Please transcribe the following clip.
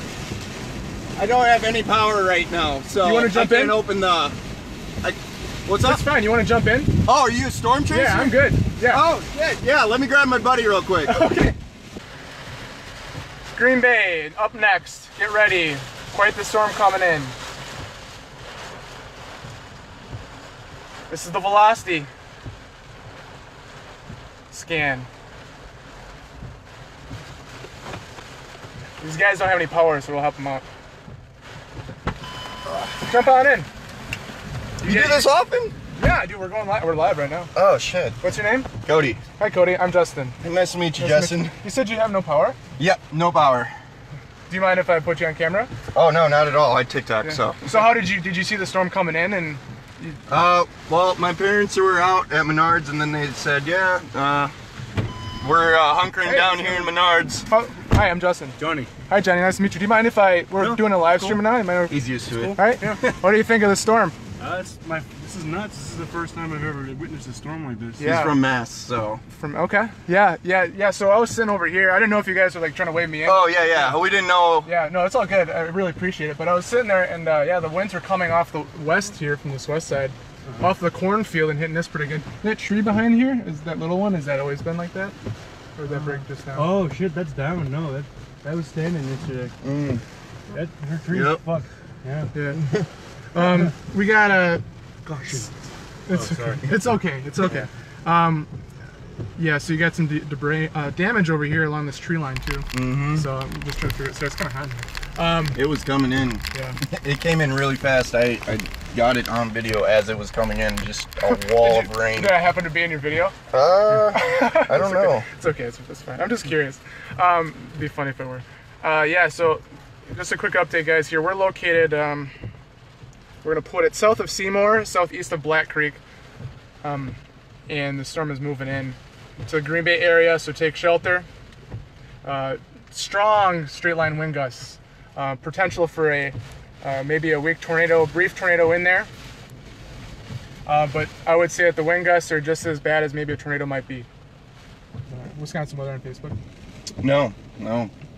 I don't have any power right now, so You wanna jump I can't in? open the. I, what's up? That's fine. You want to jump in? Oh, are you a storm chaser? Yeah, I'm good. Yeah. Oh shit! Yeah, let me grab my buddy real quick. Okay. Green Bay up next. Get ready. Quite the storm coming in. This is the velocity scan. These guys don't have any power, so we'll help them out. Jump on in. You do this often? Yeah, dude, we're going live. We're live right now. Oh shit. What's your name? Codi. Hi, Codi. I'm Justin. Nice to meet you, Nice Justin. meet you. You said you have no power. Yep, no power. Do you mind if I put you on camera? Oh no, not at all. I TikTok, so. So how did you did you see the storm coming in and Uh, well, my parents were out at Menards, and then they said, yeah, uh, we're uh, hunkering Hey. down here in Menards. oh, hi I'm Justin. Johnny. Hi Johnny, nice to meet you. Do you mind if I we're No, doing a live cool. stream now? Am I, He's used to all it. right? What do you think of the storm? Uh, it's my. This is nuts. This is the first time I've ever witnessed a storm like this. Yeah. He's from Mass, so. From okay. Yeah, yeah, yeah. So I was sitting over here. I didn't know if you guys were like trying to wave me in. Oh yeah, yeah. We didn't know. Yeah, no, it's all good. I really appreciate it. But I was sitting there, and uh, yeah, the winds were coming off the west here from this west side, Uh-huh. off the cornfield, and hitting this pretty good. That tree behind here is that little one. Has that always been like that, or did that break just now? Oh shit, that's down. No, that that was standing yesterday. Mm. That her tree's Yep. fucked. Yeah. Yeah. um, we got a. Gosh. It's Oh, sorry. okay. It's okay. It's okay. Um, Yeah, so you got some de- debris, uh, damage over here along this tree line too. Mm-hmm. So I'm just trying to figure it. So it's kind of hot. Um, It was coming in. yeah. It came in really fast. I, I got it on video as it was coming in. Just a wall of rain. Did I happen to be in your video? Uh, I don't know. It's okay. It's, it's fine. I'm just curious. Um, it'd be funny if it were. Uh, yeah. So, just a quick update, guys. Here we're located. Um, we're gonna put it south of Seymour, southeast of Black Creek, um, and the storm is moving in to the Green Bay area. So take shelter. Uh, strong straight line wind gusts. Uh, potential for a uh, maybe a weak tornado, brief tornado in there. Uh, but I would say that the wind gusts are just as bad as maybe a tornado might be. Uh, Wisconsin weather on Facebook. No, no,